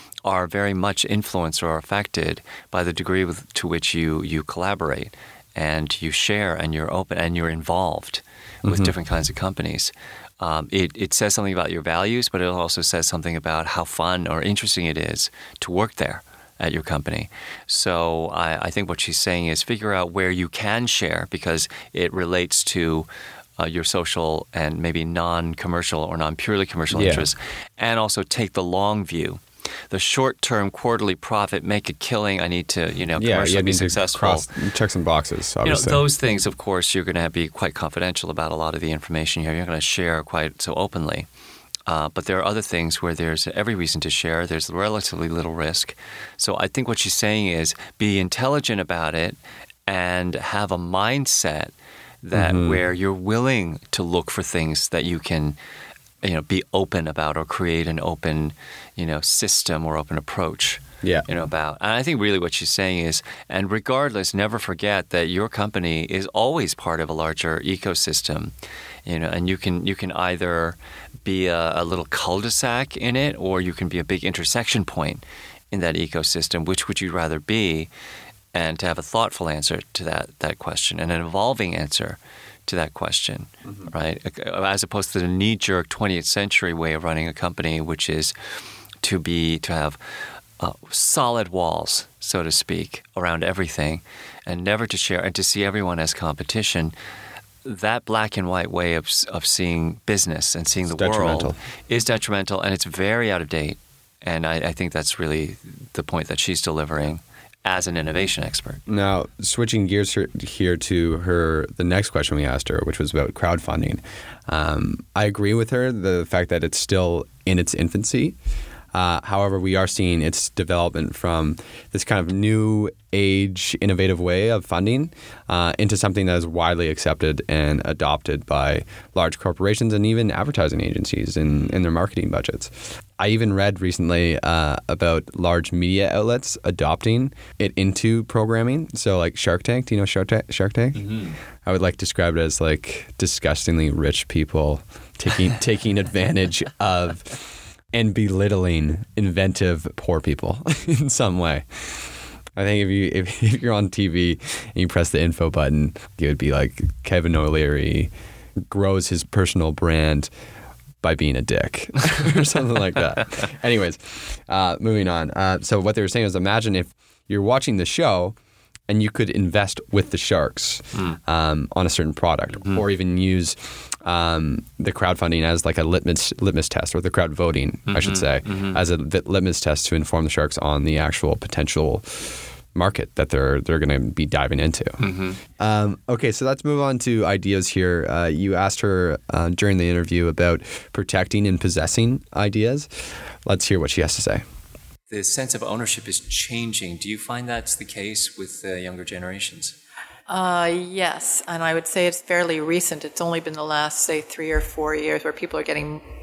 are very much influenced or affected by the degree with, to which you, you collaborate and you share and you're open and you're involved with mm-hmm. different kinds of companies um, it, it says something about your values, but it also says something about how fun or interesting it is to work there at your company. So I, I think what she's saying is figure out where you can share because it relates to uh, your social and maybe non-commercial or non-purely commercial yeah. interests, and also take the long view the short term quarterly profit, make a killing. I need to, you know, yeah, commercially be successful. Cross, check some boxes. Obviously. You know, those things, of course, you're going to be quite confidential about a lot of the information here. You're going to share quite so openly. Uh, but there are other things where there's every reason to share. There's relatively little risk. So I think what she's saying is be intelligent about it and have a mindset that Mm-hmm. where you're willing to look for things that you can you know be open about or create an open you know system or open approach Yeah. you know about. And i think really what she's saying is and regardless never forget that your company is always part of a larger ecosystem you know and you can you can either be a, a little cul-de-sac in it or you can be a big intersection point in that ecosystem. Which would you rather be? And to have a thoughtful answer to that that question and an evolving answer to that question, right? As opposed to the knee-jerk 20th century way of running a company, which is to be to have uh, solid walls, so to speak, around everything, and never to share and to see everyone as competition. That black and white way of of seeing business and seeing It's the world is detrimental, and it's very out of date. And I, I think that's really the point that she's delivering as an innovation expert. Now, switching gears here, to her, the next question we asked her, which was about crowdfunding. Um, I agree with her the fact that it's still in its infancy. Uh, however, we are seeing its development from this kind of new age, innovative way of funding uh, into something that is widely accepted and adopted by large corporations and even advertising agencies in, in their marketing budgets. I even read recently uh, about large media outlets adopting it into programming. So, like Shark Tank, do you know Shark Tank? Shark Tank? I would like to describe it as like disgustingly rich people taking taking advantage of and belittling inventive poor people in some way. I think if you if, if you're on TV and you press the info button, it would be like Kevin O'Leary grows his personal brand by being a dick or something like that. Anyways, uh, moving on. Uh, so what they were saying is, imagine if you're watching the show and you could invest with the sharks um, on a certain product, or even use um, the crowdfunding as like a litmus litmus test, or the crowd voting, I should say, as a litmus test to inform the sharks on the actual potential market that they're they're going to be diving into. Um, okay, so let's move on to ideas here. Uh, you asked her uh, during the interview about protecting and possessing ideas. Let's hear what she has to say. The sense of ownership is changing. Do you find that's the case with the younger generations? Uh, yes, and I would say it's fairly recent. It's only been the last, say, three or four years where people are getting